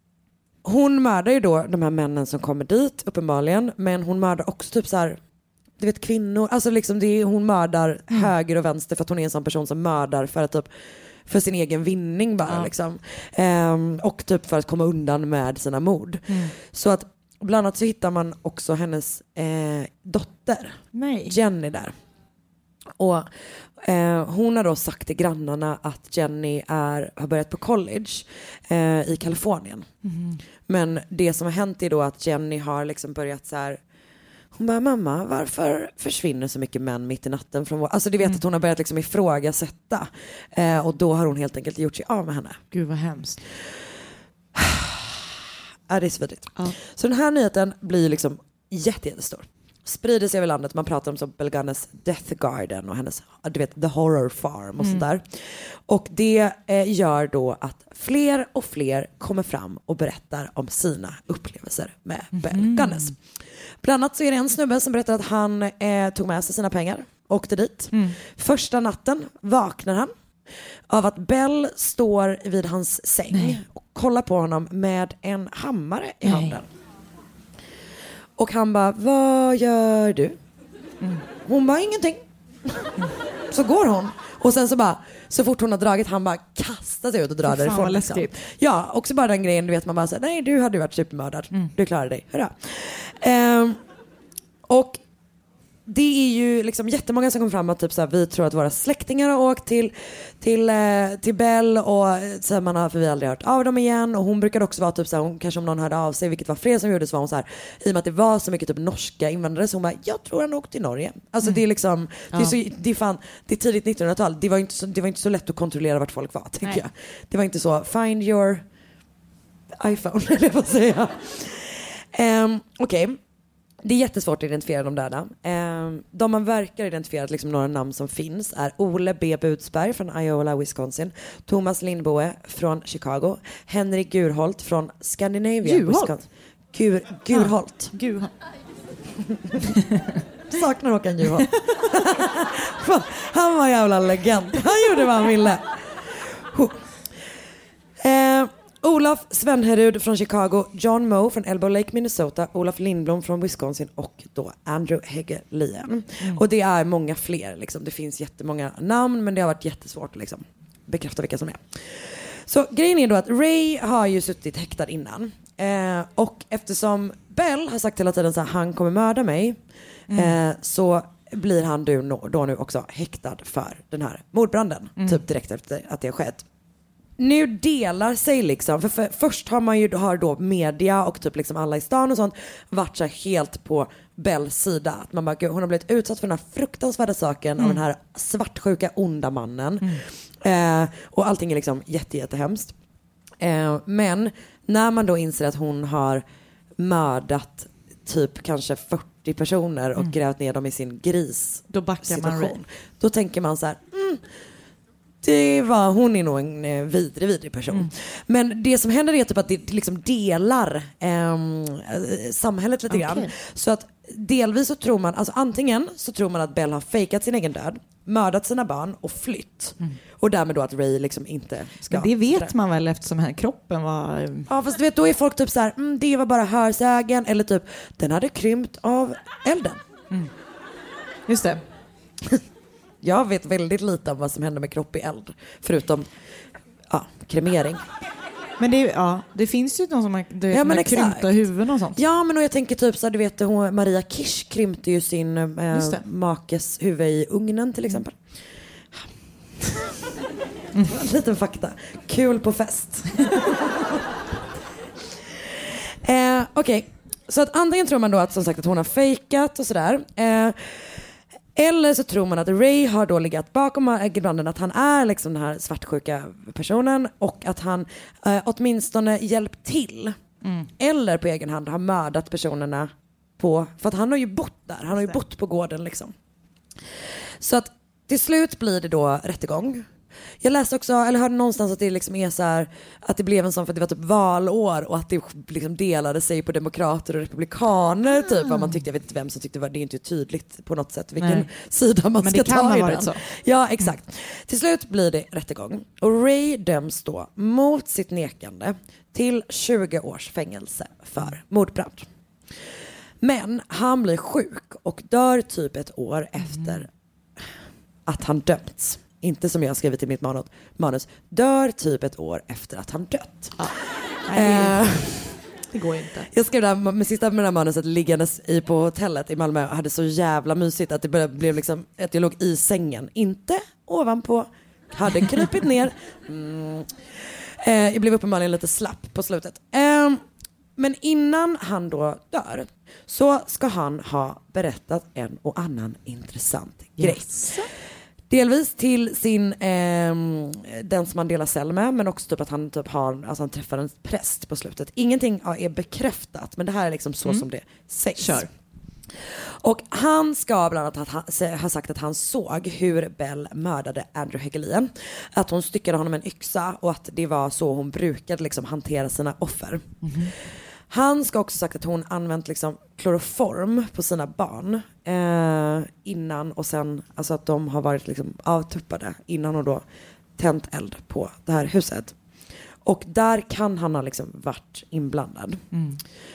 hon mördar ju då de här männen som kommer dit uppenbarligen, men hon mördar också typ så här du vet kvinnor, alltså liksom det är, hon mördar Mm. höger och vänster för att hon är en sån person som mördar för att typ för sin egen vinning bara Ja. liksom. Ehm, och typ för att komma undan med sina mord. Mm. Så att bland annat så hittar man också hennes eh, dotter, Nej. Jenny där. Och eh, hon har då sagt till grannarna att Jenny är, har börjat på college eh, i Kalifornien. Mhm. Men det som har hänt är då att Jenny har liksom börjat så här hon bara, mamma, varför försvinner så mycket män mitt i natten från vår... Alltså du vet att hon har börjat liksom ifrågasätta. Eh, och då har hon helt enkelt gjort sig av med henne. Gud vad hemskt. Ja, det är så vidrigt. Ja. Så den här nyheten blir liksom jätte, jättestor. Sprider sig över landet, man pratar om så Belganes Death Garden och hennes, du vet, The Horror Farm och Mm. sånt där. Och det eh, gör då att fler och fler kommer fram och berättar om sina upplevelser med Mhm. Belganes. Bland annat så är det en snubbe som berättar att han eh, tog med sig sina pengar, åkte dit. Mm. Första natten vaknar han av att Bell står vid hans säng och kollar på honom med en hammare i handen. Och han bara, vad gör du? Hon bara, ingenting. Så går hon. Och sen så bara, så fort hon har dragit, han bara kastar sig ut och drar fan, därifrån. vad liksom. Ja, också bara den grejen, du vet man bara säger nej du hade varit supermördad. Du klarade dig, hurra. Ehm, och det är ju liksom jättemånga som kommer fram och typ så här, vi tror att våra släktingar har åkt till, till, eh, till Bell och eh, så här, man har, för vi har aldrig hört av dem igen och hon brukade också vara typ så här, hon, kanske om någon hörde av sig, vilket var fler som gjorde så var hon så här, i och med att det var så mycket typ norska invandrare så hon bara, jag tror han åkte till Norge. Alltså det är liksom, det är, så, det är fan, det är tidigt 1900-tal, det var, inte så, det var inte så lätt att kontrollera vart folk var tänker jag. Det var inte så, find your iPhone, eller vad säger jag? Um, Okej, det är jättesvårt att identifiera de döda. Um, de man verkar identifiera, liksom några namn som finns, är Ole B. Budsberg från Iola, Wisconsin, Thomas Lindboe från Chicago, Henrik Gurholt från Scandinavia? Wisconsin. Gur, Gurholt. Gud. Saknar Håkan Juholt. Han var en jävla legend. Han gjorde vad han ville. Eh, Olof Svenherud från Chicago, John Moe från Elbow Lake, Minnesota, Olof Lindblom från Wisconsin och då Andrew Hegelien. Och det är många fler, liksom. det finns jättemånga namn men det har varit jättesvårt att liksom, bekräfta vilka som är. Så grejen är då att Ray har ju suttit häktad innan. Eh, och eftersom Bell har sagt hela tiden så här, han kommer mörda mig. Eh, så blir han då, då nu också häktad för den här mordbranden. Typ direkt efter att det har skett. Nu delar sig liksom, för, för först har man ju har då media och typ liksom alla i stan och sånt varit så helt på Bells sida. Att man bara, "Gud, hon har blivit utsatt för den här fruktansvärda saken av den här svartsjuka onda mannen. Eh, och allting är liksom jätte, jättehemskt. Eh, men när man då inser att hon har mördat typ kanske 40 personer och grävt ner dem i sin gris Då backar man situation. Då tänker man så här, mm, det var, hon är nog en eh, vidrig, vidrig person. Mm. Men det som händer är typ att det liksom delar ehm, eh, samhället lite grann. Okej. Så att delvis så tror man, alltså antingen så tror man att Bell har fejkat sin egen död, mördat sina barn och flytt. Och därmed då att Ray liksom inte ska... Mm. Men det vet man väl eftersom här kroppen var... Ja fast du vet då är folk typ så här, mm, det var bara hörsägen eller typ den hade krympt av elden. Just det. Jag vet väldigt lite om vad som händer med kropp i eld. Förutom ja, kremering. Men det, ja, det finns ju de som har det, Ja, krympta huvuden och sånt. Ja men och jag tänker typ så här, du vet hon, Maria Kirsch krympte ju sin eh, makes huvud i ugnen till exempel. Var en liten fakta. Kul på fest. eh, Okej, så att antingen tror man då att som sagt att hon har fejkat och sådär. Eh, eller så tror man att Ray har då legat bakom äggbranden, att han är liksom den här svartsjuka personen och att han eh, åtminstone hjälpt till. Eller på egen hand har mördat personerna på, för att han har ju bott där, han har ju bott på gården liksom. Så att till slut blir det då rättegång. Jag läste också, eller hörde någonstans att det liksom är så här, att det blev en sån för att det var typ valår och att det liksom delade sig på demokrater och republikaner typ vad man tyckte. Jag vet inte vem som tyckte det var, det är inte tydligt på något sätt vilken Nej. sida man Men ska det kan ta ha i varit den. så. Ja exakt. Till slut blir det rättegång och Ray döms då mot sitt nekande till 20 års fängelse för mordbrand. Men han blir sjuk och dör typ ett år efter att han dömts. Inte som jag har skrivit i mitt manus. Dör typ ett år efter att han dött. Nej, Eh, det går inte. jag skrev det här med sista med det här manuset liggandes i på hotellet i Malmö och hade så jävla mysigt att det började- blev liksom att jag låg i sängen. Inte ovanpå, hade krypit ner. Mm. Eh, jag blev uppenbarligen lite slapp på slutet. Eh, men innan han då dör så ska han ha berättat en och annan intressant grej. Delvis till sin, ehm, den som han delar cell med, men också typ att han, typ har, alltså han träffar en präst på slutet. Ingenting är bekräftat, men det här är liksom så som det sägs. Kör. Och han ska bland annat ha, sagt att han såg hur Bell mördade Andrew Hegelien. Att hon styckade honom med en yxa och att det var så hon brukade liksom hantera sina offer. Han ska också sagt att hon använt liksom kloroform på sina barn eh, innan och sen, alltså att de har varit liksom avtuppade innan och då tänt eld på det här huset. Och där kan han ha liksom varit inblandad. Mm.